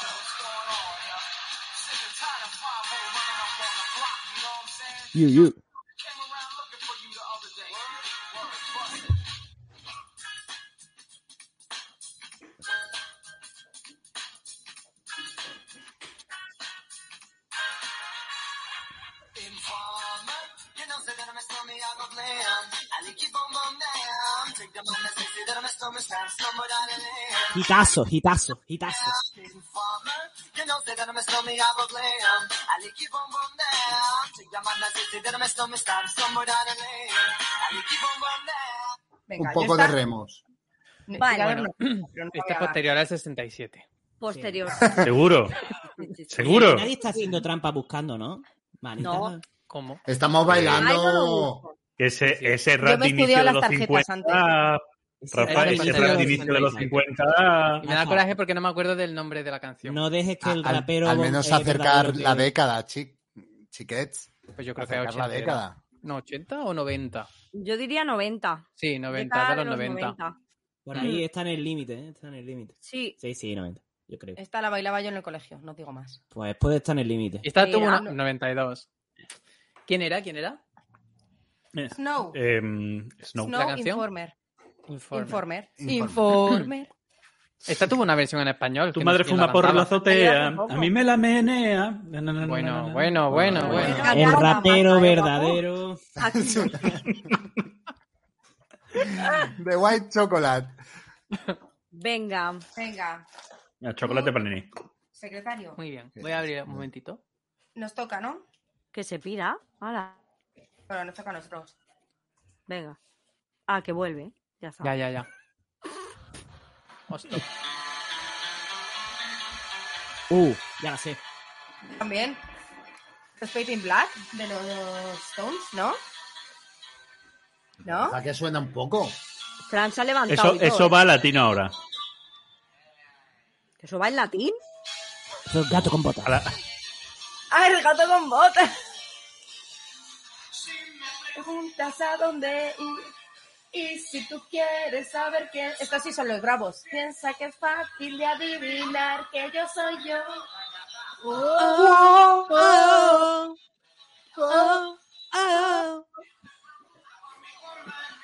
You, you. Hitazo, hitazo, hitazo. Venga, Un yo poco de esta- remos. Vale. Tirador no, pero no Este es voy a- posterior al 67. Posterior. Seguro, seguro. Nadie está haciendo trampa buscando, ¿no? Manita. No. ¿Cómo? Estamos Ay, no lo bailando. busco. Ese, ese me he rat de inicio estudiado de las los tarjetas 50. Rafael, Ese ese era rat de el inicio de los 50. Y me da Ajá. coraje porque no me acuerdo del nombre de la canción. No dejes que el Al- rapero. al menos eh, acercar verdadero la te- década, chi- chiquets. Pues yo creo que Acercar la 80. década. No, 80 o 90. Yo diría 90. Sí, 90, Década de los 90. Por ahí está en el límite, ¿eh? Está en el límite. Sí. Sí, sí, 90. Yo creo. Esta la bailaba yo en el colegio, no digo más. Pues puede estar en el límite. Y esta Mira, tuvo una... no. 92. ¿Quién era? ¿Quién era? Snow. em, Snow. Snow ¿la canción? Informer. Informe. Informer. Informer. Informer. Esta tuvo una versión en español. Tu que no sé madre quién fuma la porro en la cantaba. azotea. tampoco. A mí me la menea. Na, na, na, na, na, Bueno, na. bueno, bueno, Bueno, Ah, bueno. bueno. El Nada más, ¿eh, rapero ahí vamos. verdadero. Aquí The White Chocolate. Venga. Venga, Ah, Chocolate para nene. secretario. Muy bien. Voy a abrir un momentito. Nos toca, ¿no? Que se pira. Hala. Bueno, nos toca a nosotros. Venga. Ah, que vuelve. Ya está. Ya, ya, ya. Hostia. Uh, ya la sé. También. Fate in Black de los Stones, ¿no? ¿No? ¿A qué suena un poco? Fran se ha levantado. Eso, y todo, eso ¿eh? va a latino ahora. ¿Eso va en latín? Soy un gato con botas. A la- ¡Ah, el gato con botas! Juntas a donde ir. Y si tú quieres saber quién. Estos sí son los bravos. Piensa que es fácil de adivinar que yo soy yo. Oh, oh, oh, oh.